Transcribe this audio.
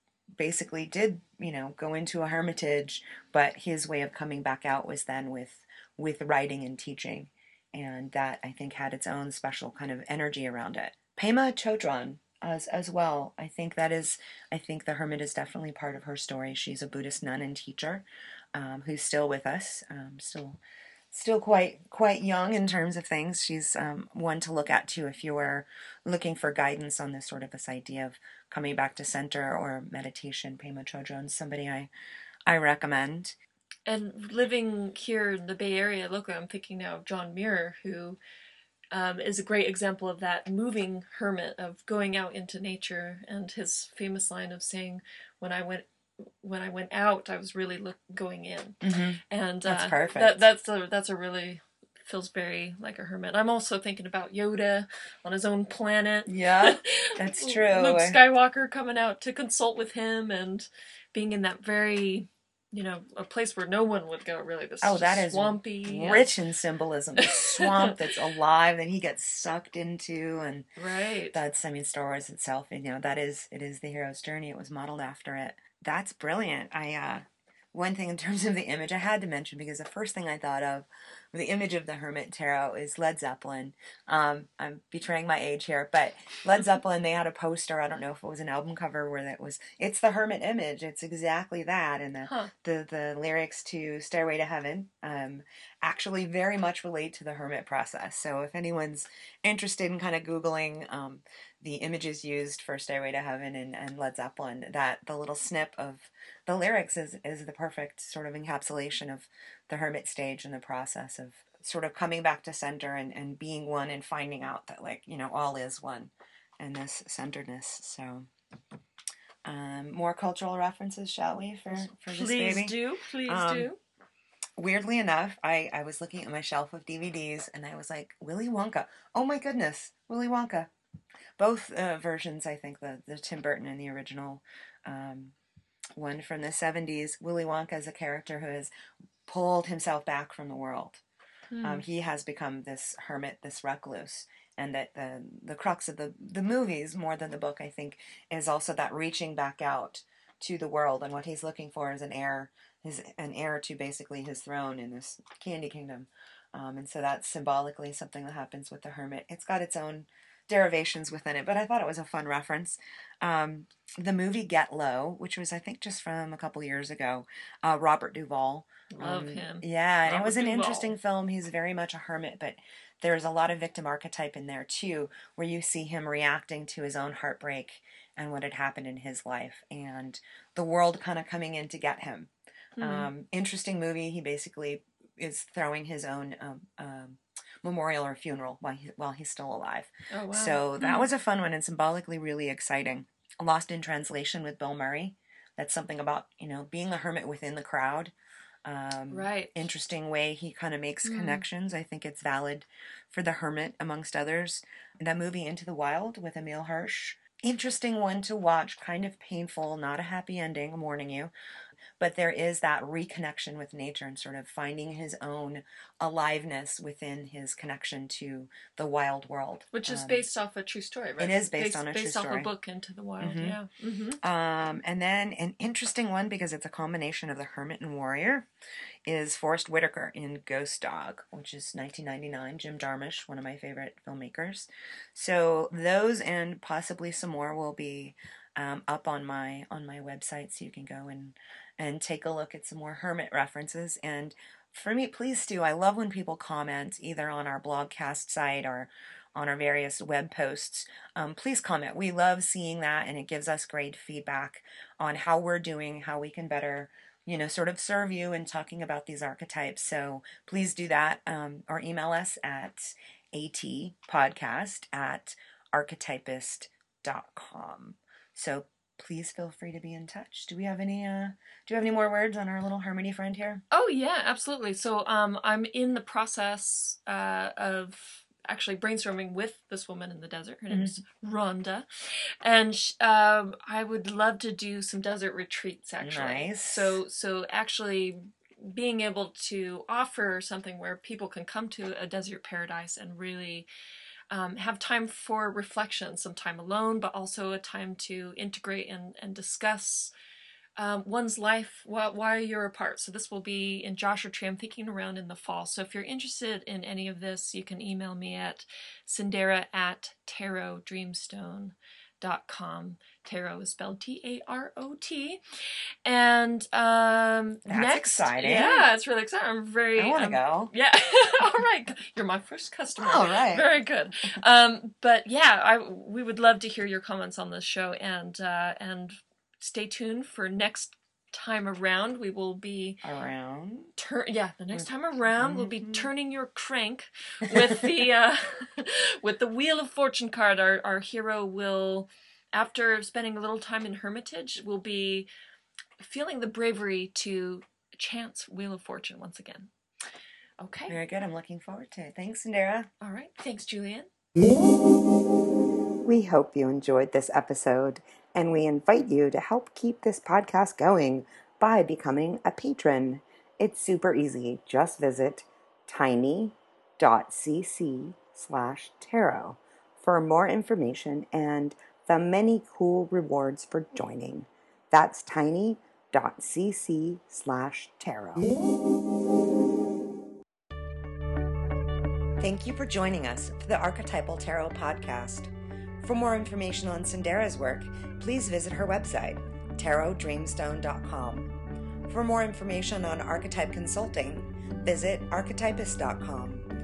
basically did, you know, go into a hermitage, but his way of coming back out was then with with writing and teaching, and that I think had its own special kind of energy around it. Pema Chodron as as well. I think that is I think the hermit is definitely part of her story. She's a Buddhist nun and teacher um, who's still with us, um, still still quite quite young in terms of things. She's um, one to look at too if you are looking for guidance on this sort of this idea of coming back to center or meditation. Pema Chodron, somebody I I recommend. And living here in the Bay Area locally, I'm thinking now of John Muir, who um, is a great example of that moving hermit of going out into nature, and his famous line of saying, "When I went." When I went out, I was really look, going in, mm-hmm. and that's uh, perfect. That, that's a that's a really feels very like a hermit. I'm also thinking about Yoda on his own planet. Yeah, that's true. Luke Skywalker coming out to consult with him and being in that very you know, a place where no one would go. Really, this oh, that is swampy, rich in symbolism. The swamp that's alive that he gets sucked into, and right. That's I mean, Star Wars itself. You know, that is it is the hero's journey. It was modeled after it. That's brilliant. I uh, one thing in terms of the image I had to mention because the first thing I thought of the image of the Hermit Tarot is Led Zeppelin. Um, I'm betraying my age here, but Led Zeppelin, they had a poster. I don't know if it was an album cover where that was. It's the Hermit image. It's exactly that, and the huh. the, the lyrics to Stairway to Heaven um, actually very much relate to the Hermit process. So if anyone's interested in kind of googling um, the images used for Stairway to Heaven and, and Led Zeppelin, that the little snip of the lyrics is is the perfect sort of encapsulation of the hermit stage and the process of sort of coming back to center and, and being one and finding out that like you know all is one and this centeredness. So um, more cultural references shall we for for this please baby? do please um, do. weirdly enough I, I was looking at my shelf of dvds and i was like willy wonka. Oh my goodness willy wonka both uh, versions i think the, the tim burton and the original um, one from the 70s willy wonka is a character who has pulled himself back from the world. Hmm. Um, he has become this hermit, this recluse, and that the the crux of the the movies more than the book, I think, is also that reaching back out to the world, and what he's looking for is an heir, his an heir to basically his throne in this candy kingdom, um, and so that's symbolically something that happens with the hermit. It's got its own derivations within it, but I thought it was a fun reference. Um, the movie Get Low, which was I think just from a couple years ago, uh, Robert Duvall. Love um, him. Yeah, and it was an Duvall. interesting film. He's very much a hermit, but there's a lot of victim archetype in there too, where you see him reacting to his own heartbreak and what had happened in his life, and the world kind of coming in to get him. Mhm. Um, interesting movie. He basically is throwing his own um, um, memorial or funeral while he, while he's still alive. oh wow. So that Hmm. was a fun one and symbolically really exciting. Lost in Translation with Bill Murray. That's something about you know being a hermit within the crowd. Um, right. Interesting way he kind of makes Mhm. connections. I think it's valid for the hermit amongst others. That movie Into the Wild with Emile Hirsch. Interesting one to watch. Kind of painful. Not a happy ending. I'm warning you. But there is that reconnection with nature and sort of finding his own aliveness within his connection to the wild world. Which is Um, based off a true story, right? it is based on a true story. based off a book Into the Wild. Mhm. Yeah. Mm-hmm. Um, and then an interesting one because it's a combination of the Hermit and Warrior is Forest Whitaker in Ghost Dog, which is 1999. Jim Jarmusch, one of my favorite filmmakers. So those and possibly some more will be um, up on my on my website, so you can go and and take a look at some more Hermit references. And for me, please do. I love when people comment either on our blogcast site or on our various web posts um, please comment. We love seeing that, and it gives us great feedback on how we're doing, how we can better, you know, sort of serve you in talking about these archetypes. So please do that, um, or email us at atpodcast at archetypist.com. So please feel free to be in touch. Do we have any? Uh, do you have any more words on our little harmony friend here? Oh yeah, absolutely. So um, I'm in the process uh, of actually brainstorming with this woman in the desert. Her name is Rhonda, and sh- um, I would love to do some desert retreats. Actually, Nice. So so actually being able to offer something where people can come to a desert paradise and really um, have time for reflection, some time alone, but also a time to integrate and, and discuss um, one's life while you're apart. So this will be in Joshua Tree. I'm thinking around in the fall. So if you're interested in any of this, you can email me at Cyndera at taroddreamstone.com. tarot.com. Tarot is spelled T A R O T. And um, That's next, exciting. Yeah, it's really exciting. I'm very. I want to um, go. Yeah. All right. You're my first customer. All right. Very good. Um, but yeah, I we would love to hear your comments on this show and uh, and stay tuned for next time around. We will be Around. turn yeah the next time around we'll be Mhm. turning your crank with the uh, with the Wheel of Fortune card. Our our hero will, after spending a little time in Hermitage, will be feeling the bravery to chance Wheel of Fortune once again. Okay. Very good. I'm looking forward to it. Thanks, Cyndera. All right. Thanks, Julienne. We hope you enjoyed this episode, and we invite you to help keep this podcast going by becoming a patron. It's super easy. Just visit tiny.cc slash tarot for more information and the many cool rewards for joining. That's tiny.cc slash tarot. Thank you for joining us for the Archetypal Tarot Podcast. For more information on Cyndera's work, please visit her website, tarotdreamstone.com. For more information on archetype consulting, visit archetypist.com.